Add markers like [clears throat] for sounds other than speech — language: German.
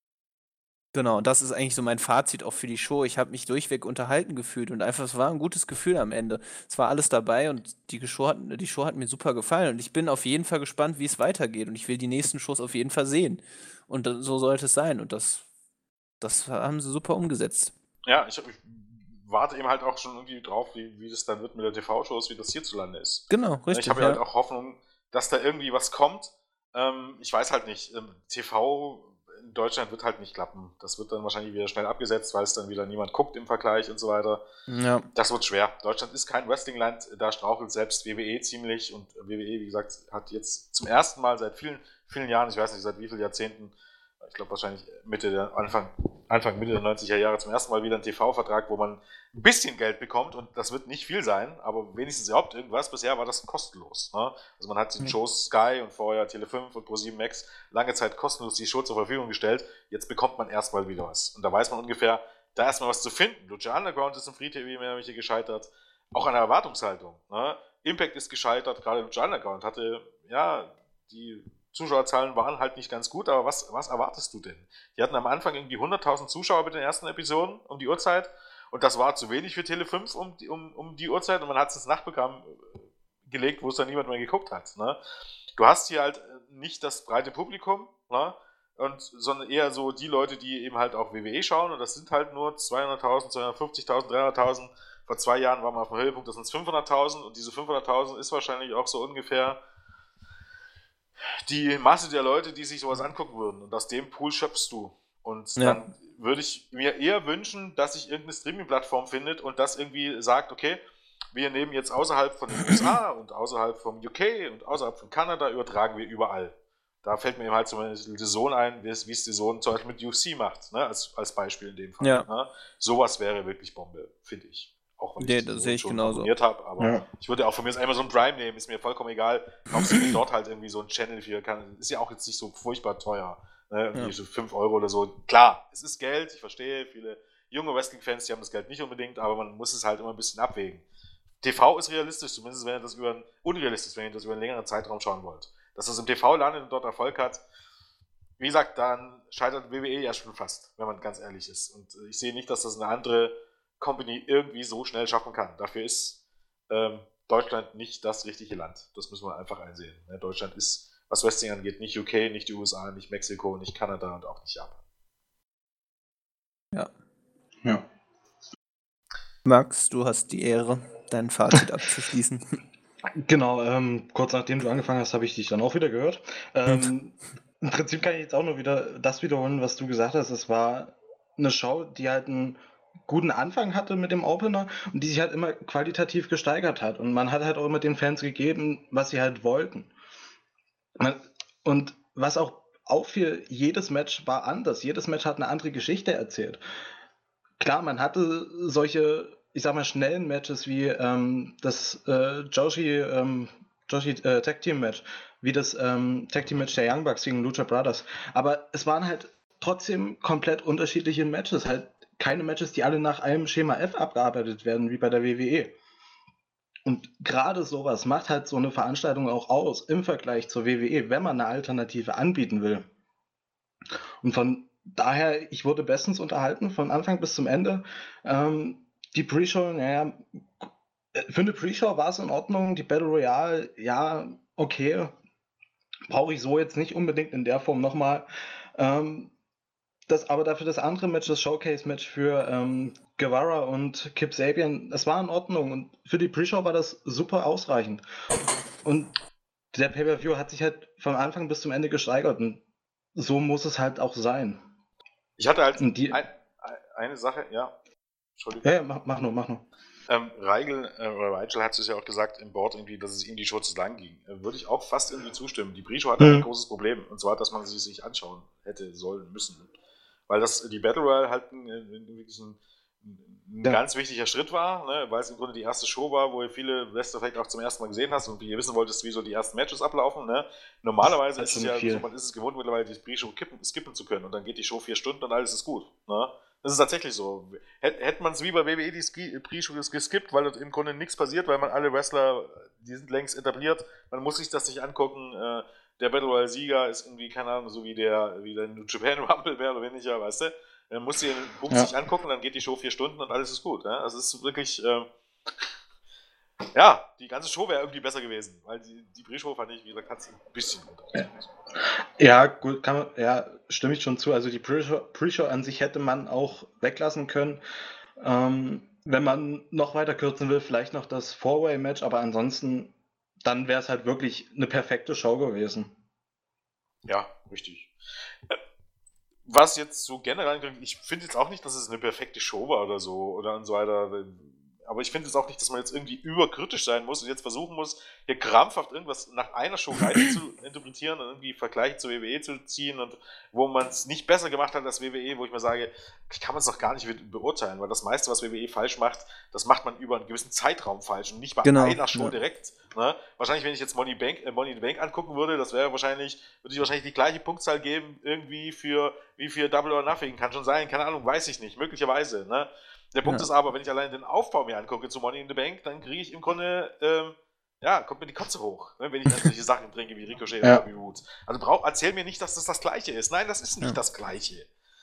Genau, das ist eigentlich so mein Fazit auch für die Show. Ich habe mich durchweg unterhalten gefühlt und einfach, es war ein gutes Gefühl am Ende. Es war alles dabei und die Show, hat, die Show hat mir super gefallen und ich bin auf jeden Fall gespannt, wie es weitergeht und ich will die nächsten Shows auf jeden Fall sehen. Und so sollte es sein und das, das haben sie super umgesetzt. Ja, ich, ich warte eben halt auch schon irgendwie drauf, wie, wie das dann wird mit der TV-Shows, wie das hierzulande ist. Genau, richtig. Ich habe ja. halt auch Hoffnung, dass da irgendwie was kommt. Ähm, ich weiß halt nicht. Ähm, TV in Deutschland wird halt nicht klappen. Das wird dann wahrscheinlich wieder schnell abgesetzt, weil es dann wieder niemand guckt im Vergleich und so weiter. Ja. Das wird schwer. Deutschland ist kein Wrestlingland, da strauchelt selbst WWE ziemlich und WWE, wie gesagt, hat jetzt zum ersten Mal seit vielen, vielen Jahren, ich weiß nicht, seit wie vielen Jahrzehnten, ich glaube wahrscheinlich Mitte der, Anfang, Anfang, Mitte der 90er Jahre zum ersten Mal wieder einen TV-Vertrag, wo man ein bisschen Geld bekommt und das wird nicht viel sein, aber wenigstens überhaupt irgendwas. Bisher war das kostenlos. Ne? Also man hat die mhm. Shows Sky und vorher Tele5 und Pro7 Max lange Zeit kostenlos die Show zur Verfügung gestellt. Jetzt bekommt man erstmal wieder was. Und da weiß man ungefähr, da erstmal was zu finden. Lucha Underground ist im Free TV mehr weniger gescheitert. Auch an der Erwartungshaltung. Ne? Impact ist gescheitert, gerade Lucha Underground hatte, ja, die Zuschauerzahlen waren halt nicht ganz gut, aber was, was erwartest du denn? Die hatten am Anfang irgendwie 100.000 Zuschauer mit den ersten Episoden um die Uhrzeit und das war zu wenig für Tele 5 um, um, um die Uhrzeit und man hat es ins Nachtprogramm äh, gelegt, wo es dann niemand mehr geguckt hat. Ne? Du hast hier halt äh, nicht das breite Publikum, ne? und, sondern eher so die Leute, die eben halt auch WWE schauen und das sind halt nur 200.000, 250.000, 300.000. Vor zwei Jahren waren wir auf dem Höhepunkt, das sind 500.000 und diese 500.000 ist wahrscheinlich auch so ungefähr die Masse der Leute, die sich sowas angucken würden. Und aus dem Pool schöpfst du. Und ja. dann würde ich mir eher wünschen, dass sich irgendeine Streaming-Plattform findet und das irgendwie sagt, okay, wir nehmen jetzt außerhalb von den USA [clears throat] und außerhalb vom UK und außerhalb von Kanada übertragen wir überall. Da fällt mir eben halt zum Beispiel die Sohn ein, wie es die Sohn zum Beispiel mit UFC macht, ne? als, als Beispiel in dem Fall. Ja. Ne? Sowas wäre wirklich Bombe, finde ich. Auch wenn Nee, ich das sehe ich schon genauso. abonniert habe, aber Ja. ich würde auch von mir aus einmal so ein Prime nehmen, ist mir vollkommen egal. Hauptsache dort halt irgendwie so ein Channel für kann, ist ja auch jetzt nicht so furchtbar teuer. Ne? Irgendwie Ja. so 5 Euro oder so. Klar, es ist Geld, ich verstehe, viele junge Wrestling-Fans, die haben das Geld nicht unbedingt, aber man muss es halt immer ein bisschen abwägen. TV ist realistisch, zumindest wenn ihr das über einen, unrealistisch, wenn ihr das über einen längeren Zeitraum schauen wollt. Dass das im TV landet und dort Erfolg hat, wie gesagt, dann scheitert WWE ja schon fast, wenn man ganz ehrlich ist. Und äh, ich sehe nicht, dass das eine andere Company irgendwie so schnell schaffen kann. Dafür ist ähm, Deutschland nicht das richtige Land. Das müssen wir einfach einsehen. Ne? Deutschland ist, was Wrestling angeht, nicht UK, nicht die USA, nicht Mexiko, nicht Kanada und auch nicht Japan. Ja. Max, du hast die Ehre, dein Fazit [laughs] abzuschließen. Genau, ähm, kurz nachdem du angefangen hast, habe ich dich dann auch wieder gehört. Ähm, [laughs] Im Prinzip kann ich jetzt auch nur wieder das wiederholen, was du gesagt hast. Es war eine Show, die halt einen guten Anfang hatte mit dem Opener und die sich halt immer qualitativ gesteigert hat. Und man hat halt auch immer den Fans gegeben, was sie halt wollten. Und was auch auffiel, jedes Match war anders. Jedes Match hat eine andere Geschichte erzählt. Klar, man hatte solche, ich sag mal, schnellen Matches wie ähm, das äh, Joshi, ähm, Joshi äh, Tag Team Match, wie das ähm, Tag Team Match der Young Bucks gegen Lucha Brothers. Aber es waren halt trotzdem komplett unterschiedliche Matches. Halt keine Matches, die alle nach einem Schema F abgearbeitet werden, wie bei der WWE. Und gerade sowas macht halt so eine Veranstaltung auch aus im Vergleich zur WWE, wenn man eine Alternative anbieten will. Und von daher, ich wurde bestens unterhalten, von Anfang bis zum Ende. Ähm, die Pre-Show, naja, für eine Pre-Show war es in Ordnung. Die Battle Royale, ja, okay. Brauche ich so jetzt nicht unbedingt in der Form nochmal. Ähm, das, aber dafür das andere Match, das Showcase-Match für ähm, Guevara und Kip Sabian, das war in Ordnung. Und für die Pre-Show war das super ausreichend. Und der Pay-Per-View hat sich halt von Anfang bis zum Ende gesteigert. Und so muss es halt auch sein. Ich hatte halt die, ein, ein, eine Sache, ja. Entschuldigung. ja, ja, mach, mach nur, mach nur. Ähm, Reigel, äh, oder Reichel hat es ja auch gesagt im Board irgendwie, dass es ihm die Show zu lang ging. Äh, würde ich auch fast irgendwie zustimmen. Die Pre-Show hatte Mhm. ein großes Problem. Und zwar, dass man sie sich anschauen hätte sollen müssen. Weil das die Battle Royale halt ein, ein, wirklich ein, ein Ja. ganz wichtiger Schritt war, ne? weil es im Grunde die erste Show war, wo ihr viele Wrestler vielleicht auch zum ersten Mal gesehen hast und ihr wissen wolltest, wie so die ersten Matches ablaufen. Ne? Normalerweise ist es ja viel. so, man ist es gewohnt, mittlerweile die Pre-Show kippen, skippen zu können und dann geht die Show vier Stunden und alles ist gut. Ne? Das ist tatsächlich so. Hätt- Hätte man es wie bei WWE die Pre-Show geskippt, weil im Grunde nichts passiert, weil man alle Wrestler, die sind längst etabliert, man muss sich das nicht angucken. Äh, der Battle Royale Sieger ist irgendwie, keine Ahnung, so wie der, wie der New Japan [laughs] Rumble mehr oder weniger, weißt du? Man muss sich den Bums Ja. sich angucken, dann geht die Show vier Stunden und alles ist gut. Ne? Also es ist wirklich, ähm, ja, die ganze Show wäre irgendwie besser gewesen, weil die, die Pre-Show fand ich, wie gesagt, hat ein bisschen runter. Ja, gut, kann man, ja, stimme ich schon zu. Also die Pre-Show Pre-Show an sich hätte man auch weglassen können. Ähm, wenn man noch weiter kürzen will, vielleicht noch das Four-Way-Match, aber ansonsten, dann wäre es halt wirklich eine perfekte Show gewesen. Ja, richtig. Äh, Was jetzt so generell, ich finde jetzt auch nicht, dass es eine perfekte Show war oder so oder und so weiter. Aber ich finde jetzt auch nicht, dass man jetzt irgendwie überkritisch sein muss und jetzt versuchen muss, hier krampfhaft irgendwas nach einer Show rein [laughs] zu interpretieren und irgendwie Vergleiche zur WWE zu ziehen und wo man es nicht besser gemacht hat als WWE, wo ich mir sage, ich kann man es doch gar nicht beurteilen, weil das meiste, was WWE falsch macht, das macht man über einen gewissen Zeitraum falsch und nicht bei Genau, einer Show ja. direkt. Ne? Wahrscheinlich, wenn ich jetzt Money, Bank, äh, Money in the Bank angucken würde, das wäre wahrscheinlich, würde ich wahrscheinlich die gleiche Punktzahl geben, irgendwie für, wie für Double or Nothing. Kann schon sein, keine Ahnung, weiß ich nicht, möglicherweise. Ne? Der Punkt Ja. ist aber, wenn ich allein den Aufbau mir angucke zu Money in the Bank, dann kriege ich im Grunde, ähm, ja, kommt mir die Kotze hoch, ne, wenn ich dann solche Sachen bringe wie Ricochet Ja. oder wie Roots. Also brauch, erzähl mir nicht, dass das das Gleiche ist. Nein, das ist nicht Ja. das Gleiche.